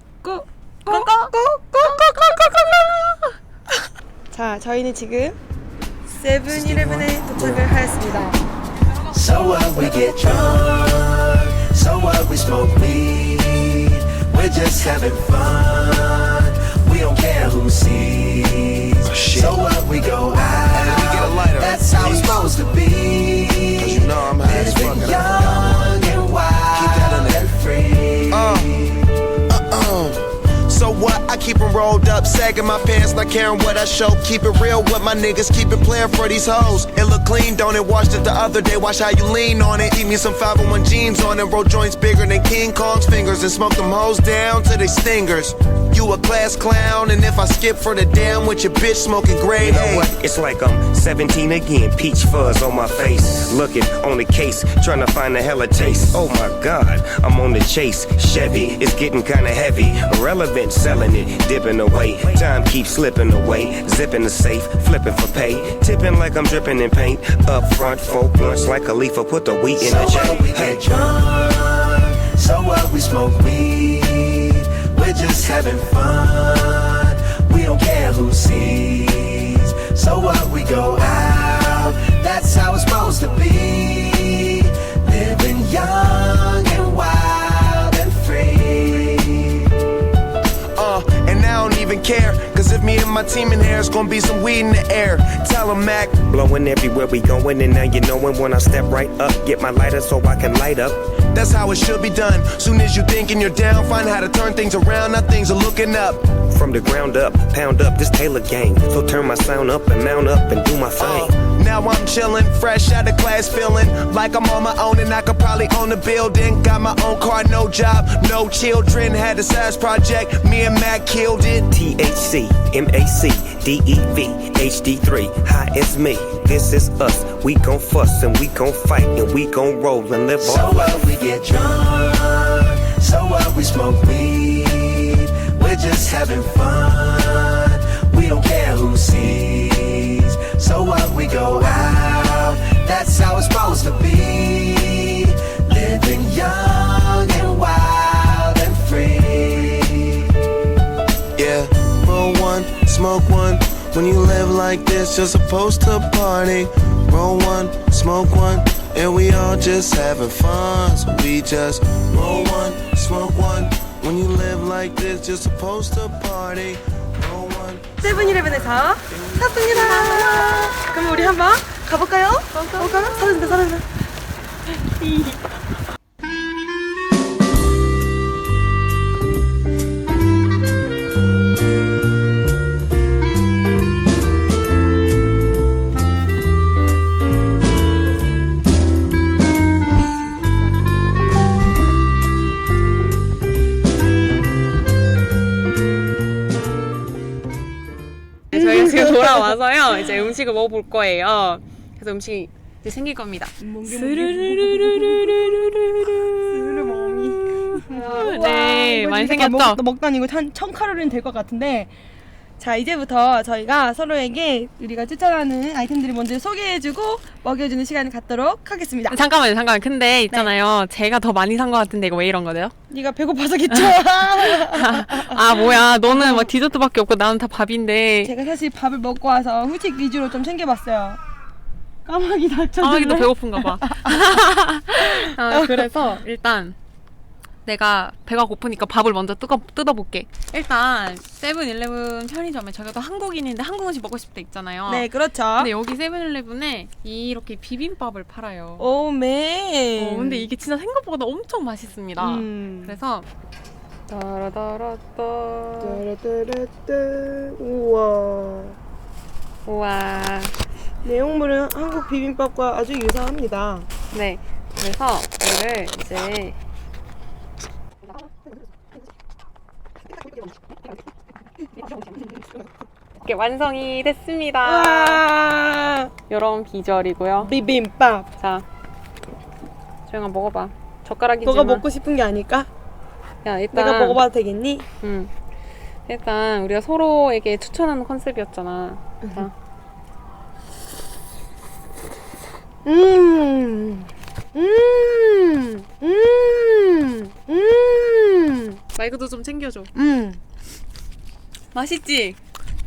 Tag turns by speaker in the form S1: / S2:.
S1: 고!
S2: 고고!
S1: 자 저희는 지금 세븐일레븐에 도착을 하였습니다.
S3: So what we get drunk, so what we smoke weed. We're just having fun. We don't care who sees. So what we go out. we get a lighter. That's how it's supposed to be.
S4: Cause you know I'm high as fuck keep 'em rolled up, sagging my pants, not caring what I show. Keep it real with my niggas, keep it playing for these hoes. It look clean, don't it? Washed it the other day, watch how you lean on it. Eat me some 501 jeans on it, roll joints bigger than King Kong's fingers, and smoke them hoes down to they stingers. You a class clown, and if I skip for the damn with your bitch smoking grade
S5: You know what? It's like I'm 17 again. Peach fuzz on my face. Looking on the case, trying to find a hella taste. Oh my god, I'm on the chase. Chevy, it's getting kinda heavy. Irrelevant, selling it, dipping away. Time keeps slipping away. Zipping the safe, flipping for pay. Tipping like I'm dripping in paint. Up front, four blunts like a leaf. Put the wheat in
S3: So
S5: the
S3: what we.
S5: Hey.
S3: get drunk, so what we smoke weed. We're just having fun. We don't care who sees. So what we go out. That's how it's supposed to be. Living young
S4: even care. Cause if me and my team in here, it's gonna be some weed in the air. Tell 'em, Mac.
S5: Blowing everywhere we going, and now you knowin' when I step right up. Get my lighter so I can light up.
S4: That's how it should be done. Soon as you thinking you're down, find how to turn things around. Now things are looking up.
S5: From the ground up, pound up this Taylor gang. So turn my sound up and mount up and do my
S4: Uh,
S5: thing.
S4: now I'm chillin', fresh out of class, feeling like I'm on my own and I could probably own a building. Got my own car, no job, no children. Had a size project, me and Mac killed it.
S5: THC, MAC, DEV, HD3, hi, it's me. This is us. We gon' fuss and we gon' fight and we gon' roll and live
S3: So
S5: our life.
S3: what we get drunk, so what we smoke weed. We're just having fun. We don't care who sees. So what we go out. That's how it's supposed to be. Living young and wild and free.
S4: Yeah, roll one, smoke one. When you live like this, you're supposed to party. Roll one, smoke one, and we all just having fun. So we just roll one, smoke one. When you live like this, you're supposed to party. Roll one.
S1: 세븐일레븐에서 샀습니다. 그럼 우리 한번 가볼까요? 가볼까요? 사는다 사는다.
S2: 저희가 지금 돌아와서요. 이제 음식을 먹어볼 거예요. 그래서 음식이 이제 생길 겁니다. 네, 많이 생겼죠?
S1: 먹, 먹다 이거 한 1000칼로리는 될 것 같은데 자 이제부터 저희가 서로에게 우리가 추천하는 아이템들을 먼저 소개해주고 먹여주는 시간을 갖도록 하겠습니다.
S2: 잠깐만요, 잠깐만. 근데 있잖아요. 제가 더 많이 산 것 같은데 이거 왜 이런 거죠?
S1: 네가 배고파서겠죠?
S2: 아, 뭐야. 너는 막 디저트밖에 없고 나는 다 밥인데.
S1: 제가 사실 밥을 먹고 와서 후식 위주로 좀 챙겨봤어요. 까마귀?
S2: 아, 이도 배고픈가 봐. 아, 그래서 일단 내가 배가 고프니까 밥을 먼저 뜯어, 뜯어볼게. 일단 세븐일레븐 편의점에 저희가 또 한국인인데 한국 음식 먹고 싶을 때 있잖아요.
S1: 네, 그렇죠.
S2: 근데 여기 세븐일레븐에 이렇게 비빔밥을 팔아요.
S1: 오메.
S2: 어, 근데 이게 진짜 생각보다 엄청 맛있습니다.
S1: 음.
S2: 그래서 따라따라따
S1: 따라따라따. 우와.
S2: 우와
S1: 내용물은 한국 비빔밥과 아주 유사합니다.
S2: 네 그래서 이거를 이제 이렇게 완성이 됐습니다.
S1: 와.
S2: 이런 비주얼이고요.
S1: 비빔밥.
S2: 자 조용아 먹어봐. 젓가락이지만
S1: 너가 먹고 싶은 게 아닐까?
S2: 야 일단
S1: 내가 먹어봐도 되겠니?
S2: 음. 일단 우리가 서로에게 추천하는 컨셉이었잖아. 자.
S1: 음. 음. 음. 음.
S2: 마이크도 좀 챙겨줘.
S1: 음.
S2: 맛있지?